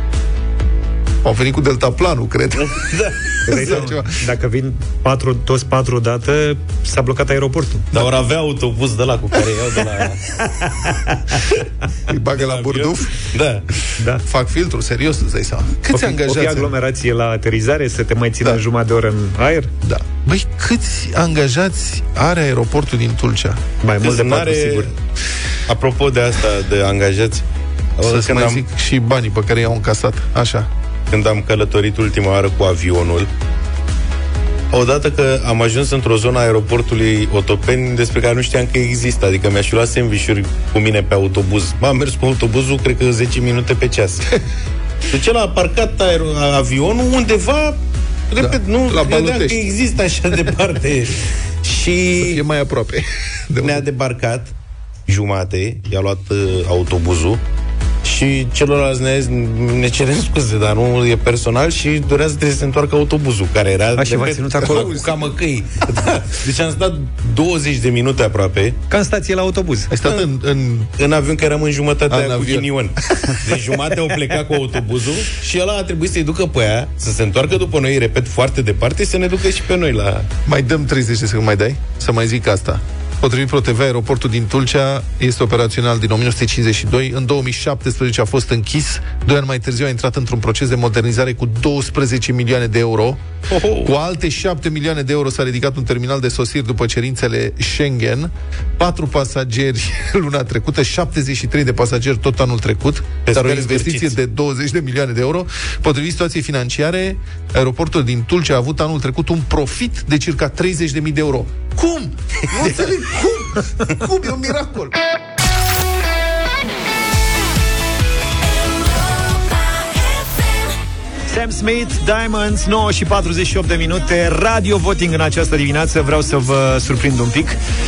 Au venit cu deltaplanul, cred. Da. Vrei Sau să- ceva. Dacă vin patru, toți patru odată, s-a blocat aeroportul. Dar ori avea autobuz de la cu care iau de la... Îi bagă la burduf, Da. Da. fac filtru, serios, îți dai seama. O Câți fi, o angajați? fi aglomerație la aterizare, să te mai țină Da. jumătate de oră în aer? Da. Băi, câți angajați are aeroportul din Tulcea? Mai mult de Deci patru, n-are- sigur. Apropo de asta, de angajați, Să-ți când mai am, zic și banii pe care i-au încasat. Așa. Când am călătorit ultima oară cu avionul, odată că am ajuns într-o zonă a aeroportului Otopeni despre care nu știam că există, adică mi-aș fi luat sandvișuri cu mine pe autobuz. M-am mers cu autobuzul, cred că 10 minute pe ceas. Deci el a parcat aer- avionul undeva, repet, nu la credeam Balotești. că există așa departe. Și E mai aproape. De ne-a debarcat jumate, i-a luat uh, autobuzul și celorlalți ne, ne cerem scuze, dar nu e personal și durează să se întoarcă autobuzul, care era A, și v-ați repet, ținut acolo? cu camăcăi. da. Deci am stat 20 de minute aproape Ca în stație la autobuz. Ai stat în, în... în avion, că eram în jumătatea A, aia în cu avion. ghinion. Deci jumate au plecat cu autobuzul și ăla a trebuit să-i ducă pe aia, să se întoarcă după noi, repet, foarte departe, să ne ducă și pe noi la... Mai dăm 30 de secunde, mai dai? Să mai zic asta. Potrivit ProTV, aeroportul din Tulcea este operațional din 1952. În 2017 a fost închis. Doi ani mai târziu a intrat într-un proces de modernizare cu 12 milioane de euro. Cu alte 7 milioane de euro s-a ridicat un terminal de sosiri după cerințele Schengen. Patru pasageri luna trecută, 73 de pasageri tot anul trecut, Pe dar o scări investiție zgârciți. de 20 de milioane de euro. Potrivit situației financiare, aeroportul din Tulcea a avut anul trecut un profit de circa 30.000 de euro. Cum? Nu înțeleg cum? Cum? E un miracol. Sam Smith, Diamonds, 9 și 48 de minute, radio voting în această dimineață, vreau să vă surprind un pic.